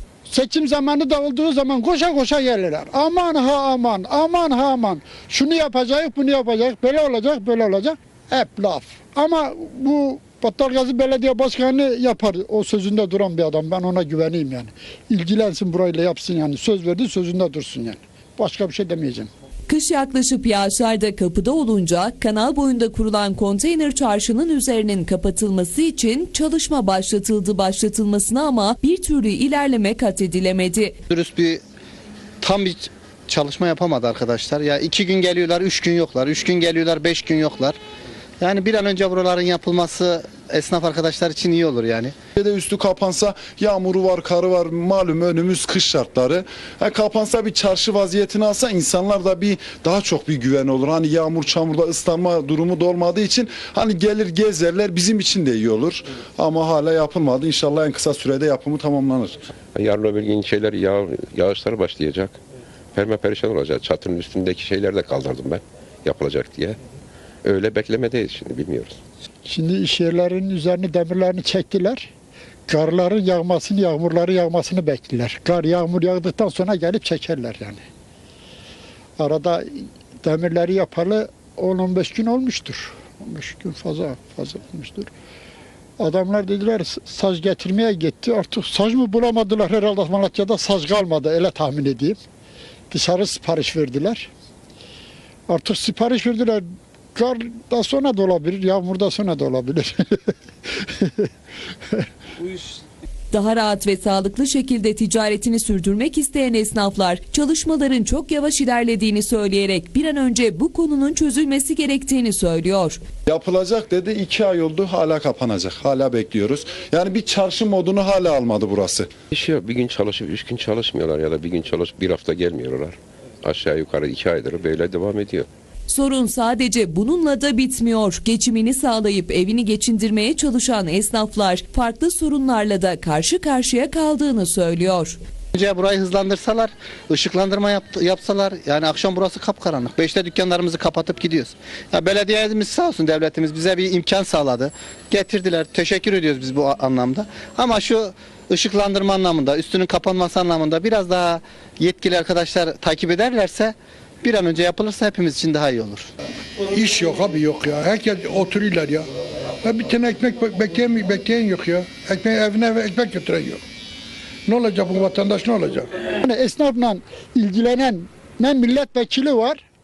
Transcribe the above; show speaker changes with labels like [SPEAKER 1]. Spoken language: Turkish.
[SPEAKER 1] Seçim zamanı da olduğu zaman koşa koşa gelirler. Aman ha aman, aman ha aman. Şunu yapacağız, bunu yapacağız, böyle olacak, böyle olacak. Hep laf. Ama bu Battalgazi Belediye Başkanı yapar. O sözünde duran bir adam. Ben ona güveneyim yani. İlgilensin burayla yapsın yani. Söz verdi sözünde dursun yani. Başka bir şey demeyeceğim.
[SPEAKER 2] Kış yaklaşıp yağışlar da kapıda olunca kanal boyunda kurulan konteyner çarşının üzerinin kapatılması için çalışma başlatıldı başlatılmasına ama bir türlü ilerleme kat edilemedi.
[SPEAKER 3] Dürüst bir tam bir çalışma yapamadı arkadaşlar. Ya iki gün geliyorlar, üç gün yoklar. Üç gün geliyorlar, beş gün yoklar. Yani bir an önce buraların yapılması esnaf arkadaşlar için iyi olur yani.
[SPEAKER 4] Bir de üstü kapansa yağmuru var, karı var. Malum önümüz kış şartları. Ha, kapansa bir çarşı vaziyetini alsa insanlar da bir daha çok bir güven olur. Hani yağmur çamurda ıslanma durumu da olmadığı için hani gelir gezerler bizim için de iyi olur. Ama hala yapılmadı. İnşallah en kısa sürede yapımı tamamlanır.
[SPEAKER 5] Yarın öbür gün şeyler yağ, yağışlar başlayacak. Perme perişan olacak. Çatının üstündeki şeyleri de kaldırdım ben yapılacak diye. Öyle beklemedeyiz şimdi bilmiyoruz.
[SPEAKER 1] Şimdi iş yerlerinin üzerine demirlerini çektiler. Karların yağmasını, yağmurları yağmasını bekliyorlar. Kar, yağmur yağdıktan sonra gelip çekerler yani. Arada demirleri yapalı 10-15 gün olmuştur. 15 gün fazla fazla olmuştur. Adamlar dediler saç getirmeye gitti. Artık saç mı bulamadılar herhalde Malatya'da saç kalmadı öyle tahmin edeyim. Dışarı sipariş verdiler. Artık sipariş verdiler. Kar da sonra da olabilir, yağmur da sonra da olabilir.
[SPEAKER 2] Daha rahat ve sağlıklı şekilde ticaretini sürdürmek isteyen esnaflar çalışmaların çok yavaş ilerlediğini söyleyerek bir an önce bu konunun çözülmesi gerektiğini söylüyor.
[SPEAKER 4] Yapılacak dedi iki ay oldu hala kapanacak. Hala bekliyoruz. Yani bir çarşı modunu hala almadı burası.
[SPEAKER 5] İş yok. Bir gün çalışıp üç gün çalışmıyorlar ya da bir gün çalışıp bir hafta gelmiyorlar. Aşağı yukarı iki aydır böyle devam ediyor.
[SPEAKER 2] Sorun sadece bununla da bitmiyor. Geçimini sağlayıp evini geçindirmeye çalışan esnaflar farklı sorunlarla da karşı karşıya kaldığını söylüyor.
[SPEAKER 3] Önce burayı hızlandırsalar, ışıklandırma yaptı, yapsalar yani akşam burası kapkaranlık. Beşte dükkanlarımızı kapatıp gidiyoruz. Ya belediyemiz sağ olsun devletimiz bize bir imkan sağladı. Getirdiler. Teşekkür ediyoruz biz bu anlamda. Ama şu ışıklandırma anlamında, üstünün kapanması anlamında biraz daha yetkili arkadaşlar takip ederlerse bir an önce yapılırsa hepimiz için daha iyi olur.
[SPEAKER 6] İş yok abi yok ya. Herkes oturuyorlar ya. Ya bir tane ekmek be- bekleyen, bekleyen yok ya. Ekmeği evine ve ekmek götüren yok. Ne olacak bu vatandaş ne olacak?
[SPEAKER 1] Yani esnafla ilgilenen ne milletvekili var